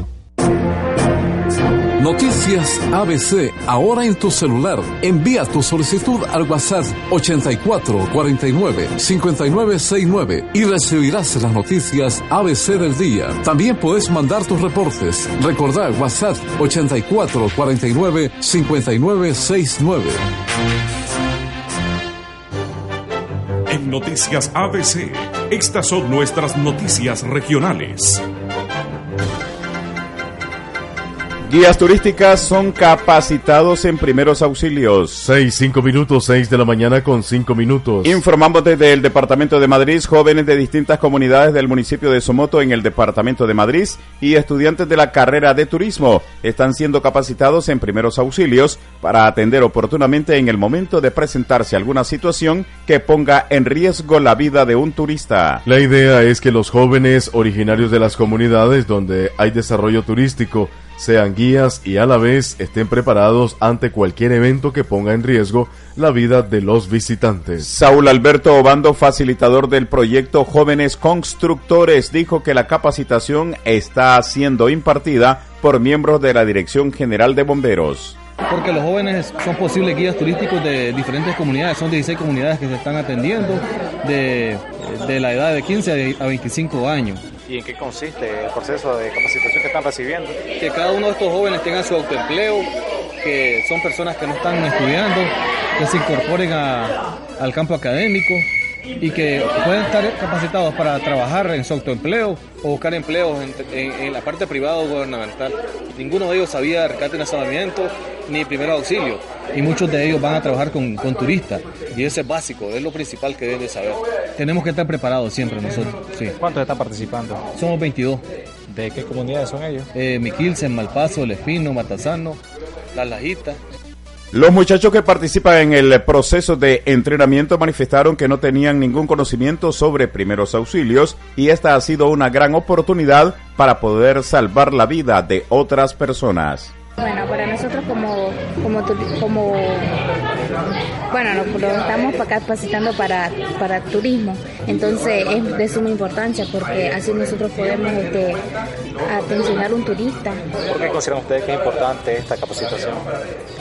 Noticias ABC, ahora en tu celular. Envía tu solicitud al WhatsApp 8449-5969 y recibirás las noticias ABC del día. También puedes mandar tus reportes. Recordad WhatsApp 8449-5969. En Noticias ABC, estas son nuestras noticias regionales. Guías turísticas son capacitados en primeros auxilios. 6, 5 minutos, 6 de la mañana con 5 minutos. Informamos desde el Departamento de Madrid, jóvenes de distintas comunidades del municipio de Somoto en el Departamento de Madrid y estudiantes de la carrera de turismo están siendo capacitados en primeros auxilios para atender oportunamente en el momento de presentarse alguna situación que ponga en riesgo la vida de un turista. La idea es que los jóvenes originarios de las comunidades donde hay desarrollo turístico sean guías y a la vez estén preparados ante cualquier evento que ponga en riesgo la vida de los visitantes. Saúl Alberto Obando, facilitador del proyecto Jóvenes Constructores, dijo que la capacitación está siendo impartida por miembros de la Dirección General de Bomberos porque los jóvenes son posibles guías turísticos de diferentes comunidades, son 16 comunidades que se están atendiendo de, de la edad de 15 a 25 años. ¿Y en qué consiste el proceso de capacitación que están recibiendo? Que cada uno de estos jóvenes tenga su autoempleo, que son personas que no están estudiando, que se incorporen al campo académico y que pueden estar capacitados para trabajar en su autoempleo o buscar empleos en, la parte privada o gubernamental. Ninguno de ellos sabía rescate en salvamiento ni primer auxilio y muchos de ellos van a trabajar con, con, turistas y eso es básico, es lo principal que deben saber. Tenemos que estar preparados siempre nosotros. Sí. ¿Cuántos están participando? Somos 22. ¿De qué comunidades son ellos? Eh, Miquilsen, Malpaso, El Espino, Matazano, Las Lajitas. Los muchachos que participan en el proceso de entrenamiento manifestaron que no tenían ningún conocimiento sobre primeros auxilios y esta ha sido una gran oportunidad para poder salvar la vida de otras personas. Bueno, para nosotros como, como, como bueno, nos, lo estamos capacitando para, para turismo, entonces es de suma importancia porque así nosotros podemos este, atencionar un turista. ¿Por qué consideran ustedes que es importante esta capacitación?